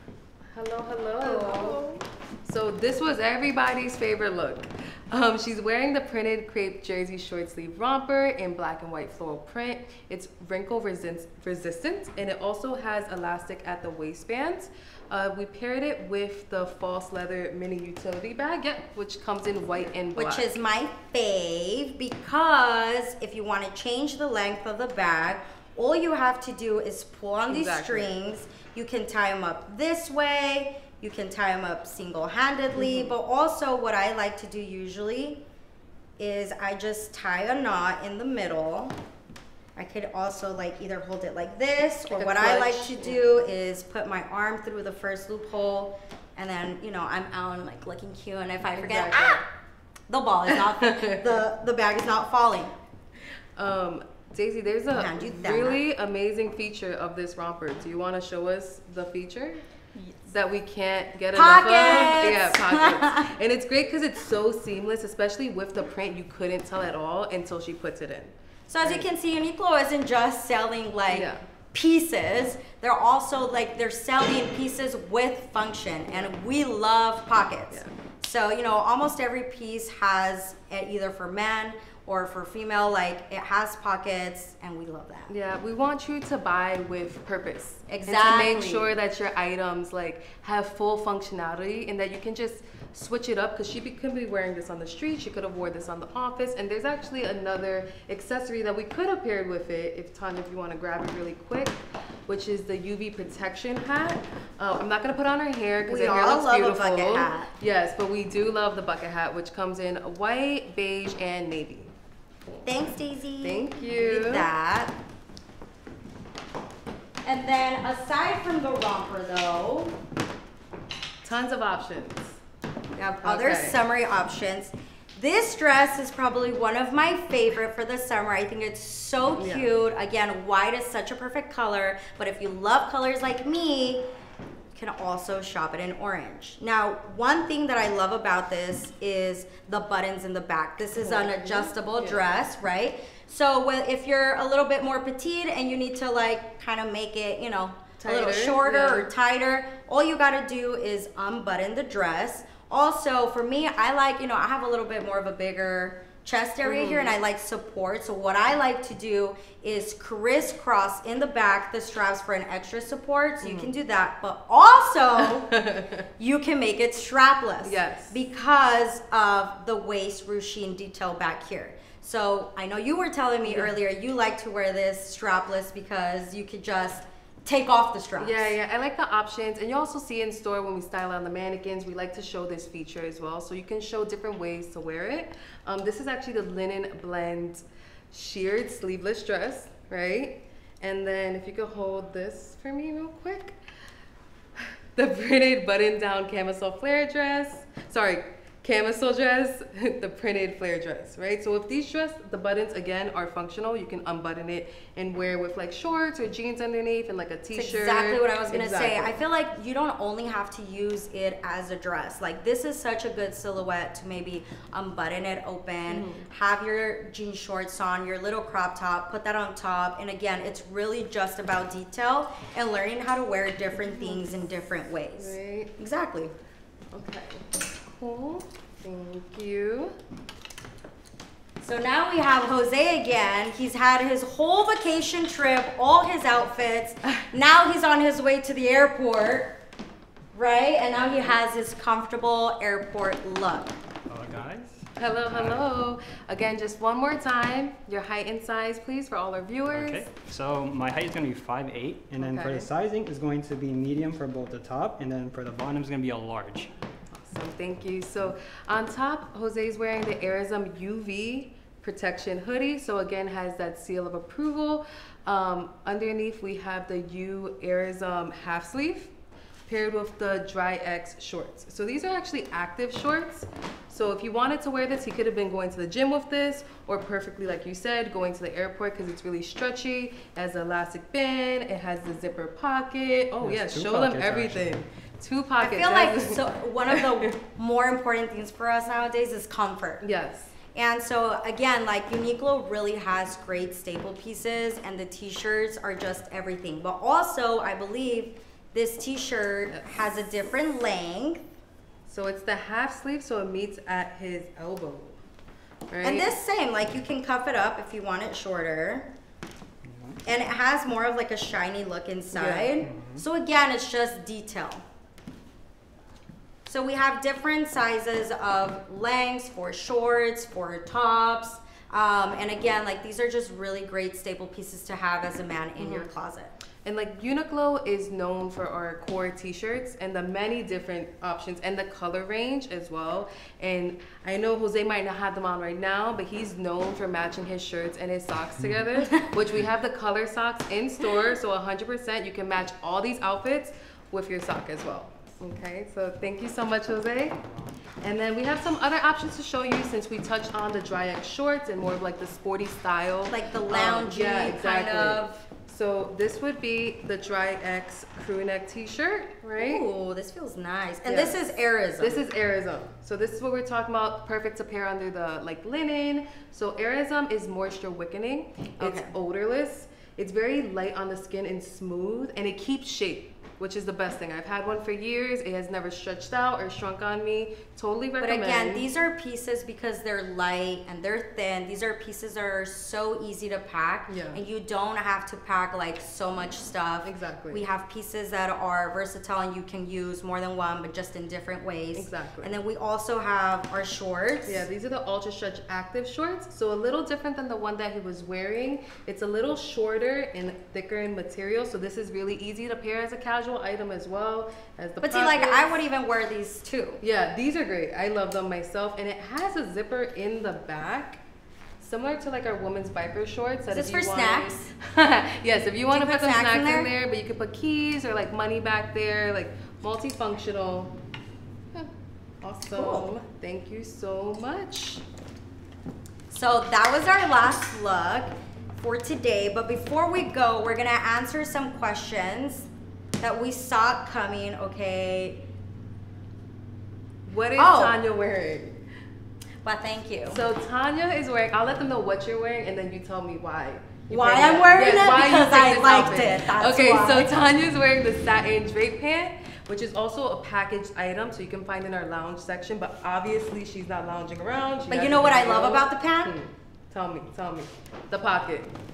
Hello, hello. hello. So this was everybody's favorite look. Um, she's wearing the printed crepe jersey short sleeve romper in black and white floral print. It's wrinkle resist- resistant and it also has elastic at the waistband. Uh, we paired it with the faux leather mini utility bag, yep, which comes in white and black. Which is my fave because if you want to change the length of the bag, all you have to do is pull on these strings. You can tie them up this way, you can tie them up single handedly, Mm-hmm. but also what I like to do usually is I just tie a knot in the middle. I could also like either hold it like this or Like a what I like clutch, to yeah. do is put my arm through the first loophole and then, you know, I'm out and like looking cute and if I forget, Exactly. ah, the ball is not, the, the bag is not falling. Um, Daisy, there's a Can't do that. really amazing feature of this romper. Do you want to show us the feature? That we can't get enough of? Yeah, pockets. and it's great because it's so seamless, especially with the print. You couldn't tell at all until she puts it in. So as you can see, Uniqlo isn't just selling like Yeah. pieces. They're also like they're selling pieces with function, and we love pockets. Yeah. So you know, almost every piece has uh, either for men or for female, like it has pockets, and we love that. Yeah, we want you to buy with purpose. Exactly. And to make sure that your items like have full functionality and that you can just switch it up because she be, could be wearing this on the street. She could have wore this on the office. And there's actually another accessory that we could have paired with it if Tanya, if you want to grab it really quick. which is the UV protection hat. Uh, I'm not gonna put on her hair because her hair looks beautiful. bucket hat. Yes, but we do love the bucket hat, which comes in white, beige, and navy. Thanks, Daisy. Thank you. Did that. And then aside from the romper though, Tons of options. we have other Okay. summery options. This dress is probably one of my favorite for the summer. I think it's so Yeah. cute. Again, white is such a perfect color, but if you love colors like me, you can also shop it in orange. Now, one thing that I love about this is the buttons in the back. This is an adjustable Yeah. dress, right? So well, if you're a little bit more petite and you need to like kind of make it, you know, a little shorter yeah. or tighter, all you gotta do is unbutton the dress. Also, for me, I like, you know, I have a little bit more of a bigger chest area here and I mm-hmm. like support. So what I like to do is crisscross in the back the straps for an extra support. So you can mm-hmm. do that. But also, you can make it strapless. Yes. Because of the waist ruching detail back here. So I know you were telling me earlier you like to wear this strapless because you could just take off the straps. Yeah, yeah, I like the options, and you also see in store when we style on the mannequins, we like to show this feature as well, so you can show different ways to wear it. Um, this is actually the linen blend sheared sleeveless dress, right? And then if you could hold this for me real quick, the printed button-down camisole flare dress. Sorry, camisole dress, the printed flare dress, right? So with these dress, the buttons again are functional. You can unbutton it and wear with like shorts or jeans underneath and like a t-shirt. That's exactly what I was gonna say. I feel like you don't only have to use it as a dress. Like this is such a good silhouette to maybe unbutton it open, Mm-hmm. have your jean shorts on, your little crop top, put that on top. And again, it's really just about detail and learning how to wear different things in different ways. Right. Exactly. Okay. Cool. Thank you. So now we have Jose again. He's had his whole vacation trip, all his outfits. Now he's on his way to the airport, right? And now he has his comfortable airport look. Hello, guys. Hello, hello. Again, just one more time, your height and size, please, for all our viewers. Okay, so my height is going to be 5'8", and then for the sizing is going to be medium for both the top, and then for the bottom is going to be a large. Awesome, thank you. So on top, Jose's wearing the Airism UV protection hoodie. So again, has that seal of approval. Um, underneath, we have the U Airism half sleeve paired with the DRY-EX shorts. So these are actually active shorts. So if you wanted to wear this, he could have been going to the gym with this, or perfectly, like you said, going to the airport because it's really stretchy. It has the elastic band. It has the zipper pocket. Oh yes, show them everything. actually. Two I feel like so one of the more important things for us nowadays is comfort. Yes. And so again, like Uniqlo really has great staple pieces and the t-shirts are just everything. But also, I believe this t-shirt Yes. has a different length. So it's the half sleeve, so it meets at his elbow. Right? And this same, like you can cuff it up if you want it shorter. Mm-hmm. And it has more of like a shiny look inside. So again, it's just detail. So we have different sizes of lengths for shorts, for tops. Um, and again, like these are just really great staple pieces to have as a man in your closet. And like Uniqlo is known for our core t-shirts and the many different options and the color range as well. And I know Jose might not have them on right now, but he's known for matching his shirts and his socks together, which we have the color socks in store. So 100% you can match all these outfits with your sock as well. Okay, so thank you so much, Jose. And then we have some other options to show you since we touched on the DRY-EX shorts and more of like the sporty style. Like the Um, loungy yeah, kind of. So this would be the Dry X crew neck t-shirt, right? Ooh, this feels nice. And Yes. this is Airism. This is Airism. So this is what we're talking about. Perfect to pair under the like linen. So Airism is moisture wickening. It's Okay. odorless. It's very light on the skin and smooth, and it keeps shape. Which is the best thing. I've had one for years. It has never stretched out or shrunk on me. Totally But again, these are pieces because they're light and they're thin. These are pieces that are so easy to pack. Yeah. And you don't have to pack like so much stuff. Exactly. We have pieces that are versatile and you can use more than one, but just in different ways. Exactly. And then we also have our shorts. Yeah, these are the Ultra Stretch Active shorts. So a little different than the one that he was wearing. It's a little shorter and thicker in material. So this is really easy to pair as a casual item as well as the But see, like I would even wear these too. Yeah, these are great. I love them myself. And it has a zipper in the back. Similar to like our women's biker shorts. that Is this for wanted- snacks? yes, if you want to put put some snacks snacks in in there? there? but you could put keys or like money back there, like multifunctional. Awesome. Cool. Thank you so much. So that was our last look for today. But before we go, we're gonna answer some questions that we saw coming. Okay. What is Oh. Tanya wearing? Well, thank you. So Tanya is wearing. I'll let them know what you're wearing, and then you tell me why. Why I'm it. wearing it? why you Because I liked outfit. it. That's okay, why. so Tanya's wearing the satin drape pant, which is also a packaged item, so you can find in our lounge section. But obviously, she's not lounging around. She But you know what I love about the pant? Hmm. Tell me, tell me. The pocket.